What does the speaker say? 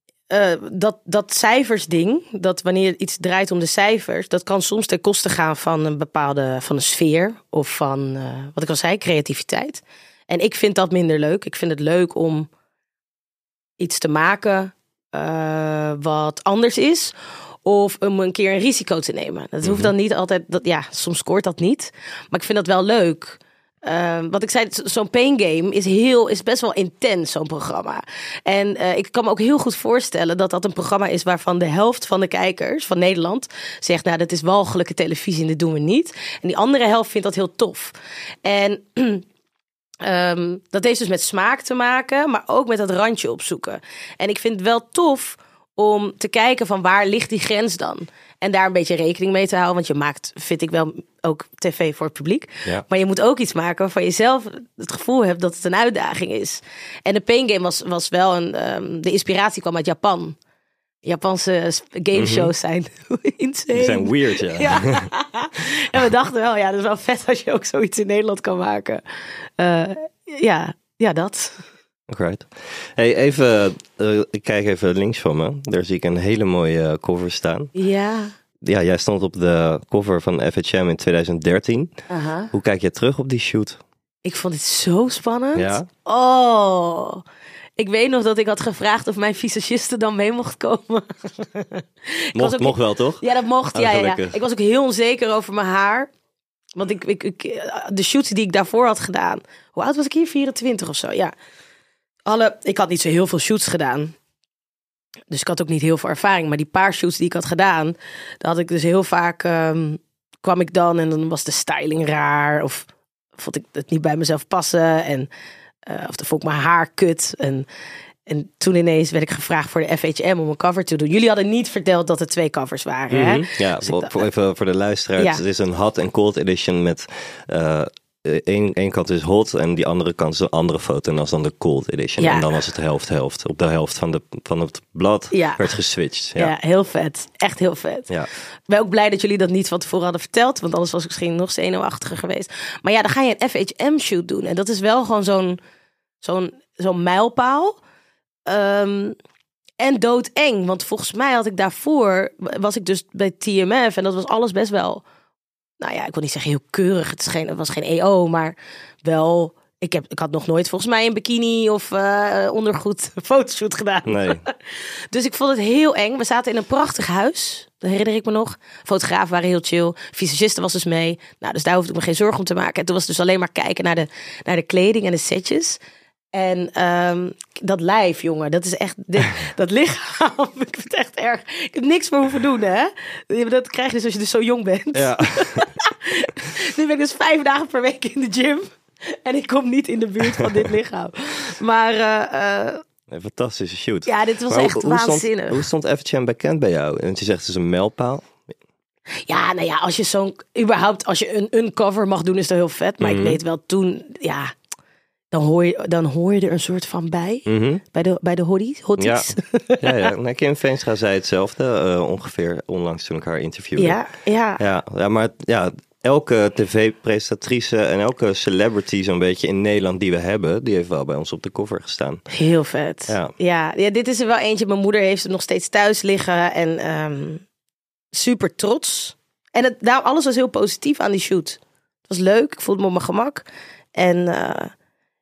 eh, dat, dat cijfersding, dat wanneer iets draait om de cijfers, dat kan soms ten koste gaan van een bepaalde van een sfeer of van, eh, wat ik al zei, creativiteit. En ik vind dat minder leuk. Ik vind het leuk om iets te maken wat anders is. Of om een keer een risico te nemen. Dat hoeft dan niet altijd. Dat, ja, soms scoort dat niet. Maar ik vind dat wel leuk. Eh, wat ik zei, zo- zo'n pain game is, heel, is best wel intens, zo'n programma. En eh, ik kan me ook heel goed voorstellen dat dat een programma is waarvan de helft van de kijkers van Nederland zegt: Nou, dat is walgelijke televisie en dit doen we niet. En die andere helft vindt dat heel tof. En Ehm, dat heeft dus met smaak te maken, maar ook met dat randje opzoeken. En ik vind het wel tof om te kijken van waar ligt die grens dan? En daar een beetje rekening mee te houden. Want je maakt, vind ik wel, ook tv voor het publiek. Ja. Maar je moet ook iets maken waarvan je zelf het gevoel hebt dat het een uitdaging is. En de Pain Game was, was wel een... ehm, de inspiratie kwam uit Japan. Japanse gameshows zijn insane. Die zijn weird, ja. Ja. en we dachten wel, ja, dat is wel vet als je ook zoiets in Nederland kan maken. Eh, ja, ja, dat. Alright. Hey, even, eh, ik kijk even links van me. Daar zie ik een hele mooie eh, cover staan. Ja. Ja, jij stond op de cover van FHM in 2013. Aha. Hoe kijk je terug op die shoot? Ik vond dit zo spannend. Ja? Oh. Ik weet nog dat ik had gevraagd of mijn visagiste dan mee mocht komen. Mocht, ook- mocht wel, toch? Ja, dat mocht. Oh, ja, ja. Ik was ook heel onzeker over mijn haar. Want ik, ik, ik, de shoots die ik daarvoor had gedaan. Hoe oud was ik hier? 24 of zo, ja. Alle, ik had niet zo heel veel shoots gedaan. Dus ik had ook niet heel veel ervaring. Maar die paar shoots die ik had gedaan, daar had ik dus heel vaak ehm, kwam ik dan en dan was de styling raar. Of vond ik het niet bij mezelf passen. En, eh, of dan vond ik mijn haar kut. En, en toen ineens werd ik gevraagd voor de FHM om een cover te doen. Jullie hadden niet verteld dat er twee covers waren. hè? Mhm. Ja, Dus voor, dacht- even voor de luisteraars. Ja. Het is een hot en cold edition met... eh één, één kant is hot en die andere kant is een andere foto. En is dan de cold edition. Ja. En dan was het helft-helft. Op de helft van, de, van het blad Ja. werd geswitcht. Ja. Ja. heel vet. Echt heel vet. Ja. Ik ben ook blij dat jullie dat niet van tevoren hadden verteld. Want anders was ik misschien nog zenuwachtiger geweest. Maar ja, dan ga je een FHM-shoot doen. En dat is wel gewoon zo'n zo'n zo'n mijlpaal. Ehm, en doodeng. Want volgens mij had ik daarvoor... was ik dus bij TMF. En dat was alles best wel... Nou ja, ik wil niet zeggen heel keurig. Het, is geen, het was geen EO, maar wel... Ik, heb, ik had nog nooit volgens mij een bikini of eh, ondergoed fotoshoot gedaan. Nee. Dus ik vond het heel eng. We zaten in een prachtig huis. Dat herinner ik me nog. Fotografen waren heel chill. Visagiste was dus mee. Nou, dus daar hoefde ik me geen zorgen om te maken. En toen was het dus alleen maar kijken naar de, naar de kleding en de setjes. En ehm, dat lijf, jongen, dat is echt, dit- dat lichaam, ik vind het echt erg. Ik heb niks meer hoeven doen, hè. Dat krijg je dus als je dus zo jong bent. Ja. Nu ben ik dus vijf dagen per week in de gym. En ik kom niet in de buurt van dit lichaam. Maar eh, eh, Een fantastische shoot. ja, dit was Maar echt hoe, waanzinnig. Stond, hoe stond FHM bekend bij jou? En je zegt het is een mijlpaal. Ja, nou ja, als je zo'n, überhaupt, als je een, een cover mag doen, is dat heel vet. Maar Mhm. ik weet wel, toen, ja, dan hoor je, dan hoor je er een soort van bij. Mhm. Bij de, bij de hotties. hotties. Ja, ja. Nou, Kim Veenstra zei hetzelfde eh, ongeveer onlangs toen ik haar interviewde. ja, ja. Ja, ja maar ja, elke tv-presentatrice en elke celebrity zo'n beetje in Nederland die we hebben, die heeft wel bij ons op de cover gestaan. Heel vet. Ja. Ja. Ja, dit is er wel eentje. Mijn moeder heeft hem nog steeds thuis liggen. En ehm, super trots. En het, nou, alles was heel positief aan die shoot. Het was leuk. Ik voelde me op mijn gemak. En eh,